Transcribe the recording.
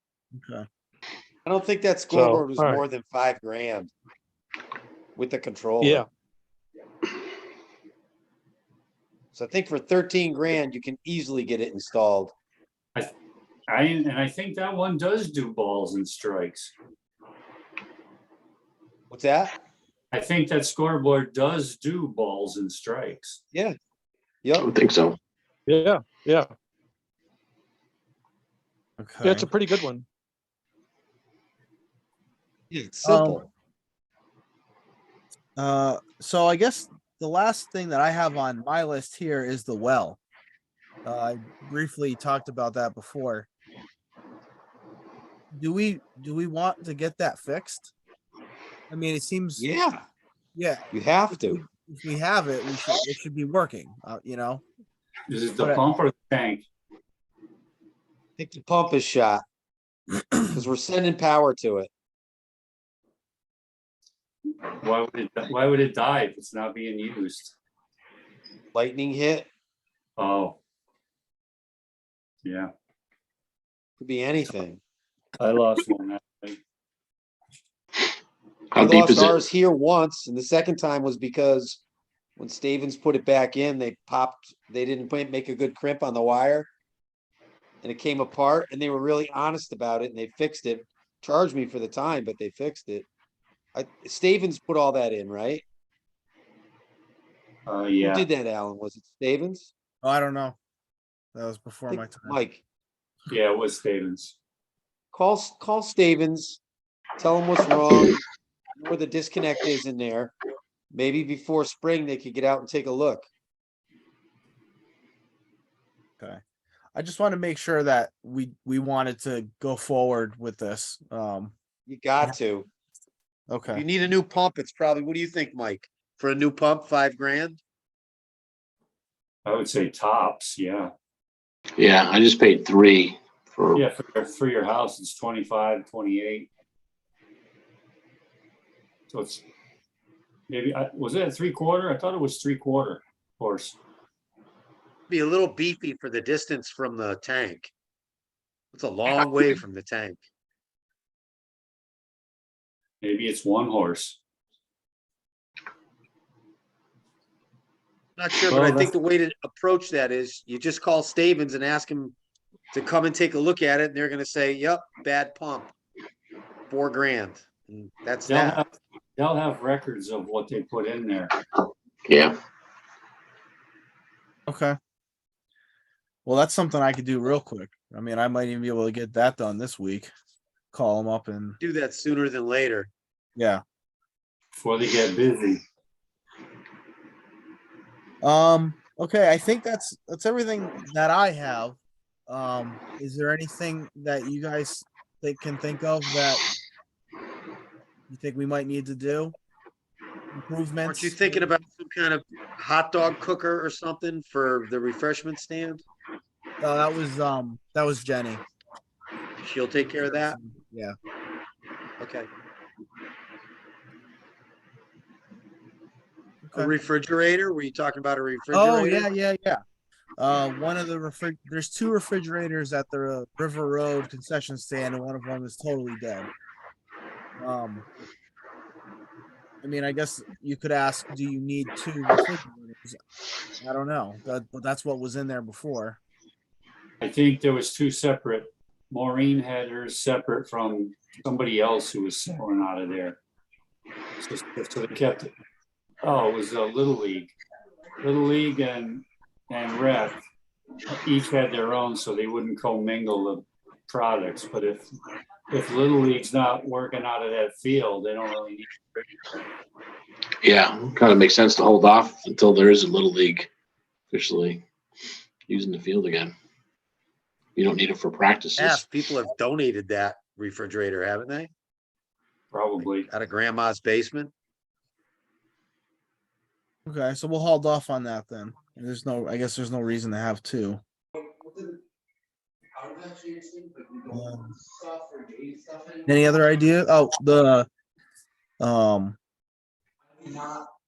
I don't think that scoreboard was all right. more than five grand. With the Oh. controller. Yeah, So I think for thirteen grand, you can easily get it installed. I, and I think that one does do balls and strikes. What's that? I think that scoreboard does do balls and strikes. I Yep, don't think so. yeah, yeah. Okay. That's a pretty good one. it's Um, simple. Uh, so I guess the last thing that I have on my list here is the well. Uh, I briefly talked about that before. Do we, do we want to get that fixed? I mean, it seems, Yeah, yeah, you have to. if we have it, we should, it should be working, uh, you know? Is it the Correct. pump or the tank? I think the pump is shot. Cause we're sending power to it. Why would it, why would it die if it's not being used? Lightning hit, Oh. Yeah, could be anything. I lost one. I How deep lost is it? ours here once and the second time was because. When Stevens put it back in, they popped, they didn't put- make a good crimp on the wire. And it came apart and they were really honest about it and they fixed it. Charged me for the time, but they fixed it. I, Stevens put all that in, right? Uh, Who yeah. did that, Alan? Was it Stevens? Oh, I don't know. That was before I my think time. Mike, Yeah, it was Stevens. call, S- call Stevens, tell him what's wrong, where the disconnect is in there. Maybe before spring, they could get out and take a look. I just want to make sure that we, we wanted to go forward with this. Um, You got to. You okay. need a new pump. It's probably, what do you think, Mike? For a new pump, five grand? I would say tops, yeah. Yeah, I just paid three for, Yeah, for, your- for your house, it's 25, 28. So it's maybe, I- was it a three quarter? I thought it was three quarter course. Be a little beefy for the distance from the tank. It's a long way from the tank. Maybe it's one horse. Not sure, but I Well, think the way to approach that is you just call Stevens and ask him to come and take a look at it, and they're gonna say, yep, bad pump. Four grand, and that's They'll that. have, they'll have records of what they put in there. yeah. Okay. Well, that's something I could do real quick. I mean, I might even be able to get that done this week. Call them up and, Do that sooner than later. yeah. Before they get busy. Um, okay, I think that's, that's everything that I have. Um, is there anything that you guys think can think of that you think we might need to do? Aren't Improvements? you thinking about some kind of hot dog cooker or something for the refreshment stand? No, that was, um, that was Jenny. She'll take care of that? Yeah. Okay. A Okay. refrigerator? Were you talking about a refrigerator? Oh, yeah, yeah, yeah. Uh, one of the refri- there's two refrigerators at the uh, River Road concession stand, and one of them is totally dead. Um, I mean, I guess you could ask, do you need two refrigerators? I don't know, that, but that's what was in there before. I think there was two separate, Maureen had hers separate from somebody else who was selling out of there. So- So they kept it. Oh, it was a Little League. Little League and, and Rec each had their own, so they wouldn't commingle the products. But if, if Little League's not working out of that field, they don't really need. Yeah, kind of makes sense to hold off until there is a little league officially using the field again. You don't need it for practices. Half people have donated that refrigerator, haven't they? Probably. Out of grandma's basement? Okay, so we'll hold off on that then. There's no, I guess there's no reason to have two. Um, Any other idea? Oh, the, um,